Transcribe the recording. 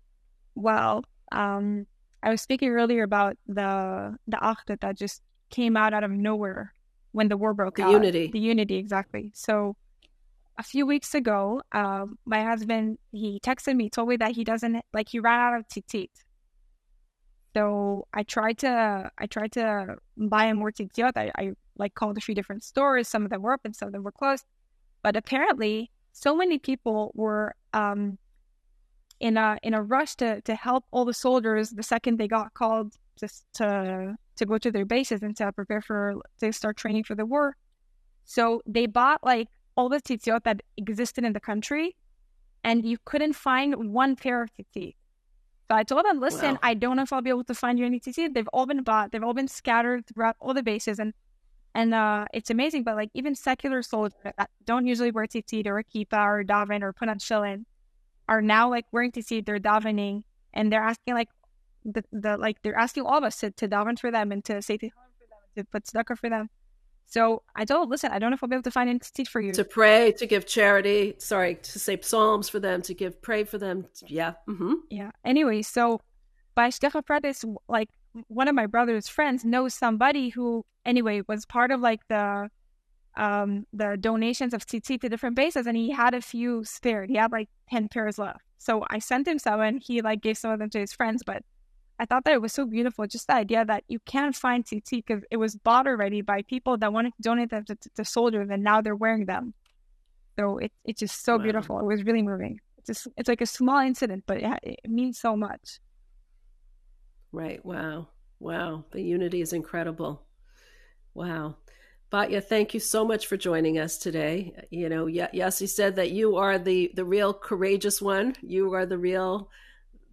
Well, um, I was speaking earlier about the the Achdut that just came out out of nowhere when the war broke the out. Unity. The unity, exactly. So a few weeks ago, um, my husband he texted me, told me that he doesn't like he ran out of tzitzit. So I tried to I tried to buy more tzitzit. I, I like called a few different stores. Some of them were open, some of them were closed. But apparently, so many people were um, in a in a rush to to help all the soldiers the second they got called just to to go to their bases and to prepare for to start training for the war. So they bought like all the tzitziot that existed in the country, and you couldn't find one pair of tzitzit. So I told them, listen, wow. I don't know if I'll be able to find you any tzitzit. They've all been bought. They've all been scattered throughout all the bases, and and uh, it's amazing. But like even secular soldiers that don't usually wear tzitzit or a kippah or daven or put on tefillin are now like wearing tzitzit. They're davening and they're asking like the, the like they're asking all of us to, to daven for them and to say to for them to put tzedakah for them. So I told, listen, I don't know if I'll be able to find any tzitzit for you. To pray, to give charity, sorry, to say psalms for them, to give, pray for them. Yeah. Mm-hmm. Yeah. Anyway, so by Hashgacha Pratis, like one of my brother's friends knows somebody who, anyway, was part of like the um the donations of tzitzit to different bases, and he had a few spared. He had like ten pairs left. So I sent him some, and he like gave some of them to his friends. But I thought that it was so beautiful, just the idea that you can't find tzitzit because it was bought already by people that wanted to donate them to, to, to soldiers, and now they're wearing them. So it, it's just so wow. beautiful. It was really moving. It's just, it's like a small incident, but it, it means so much. Right. Wow. Wow. The unity is incredible. Wow. Batya, thank you so much for joining us today. You know, Yossi said that you are the the real courageous one. You are the real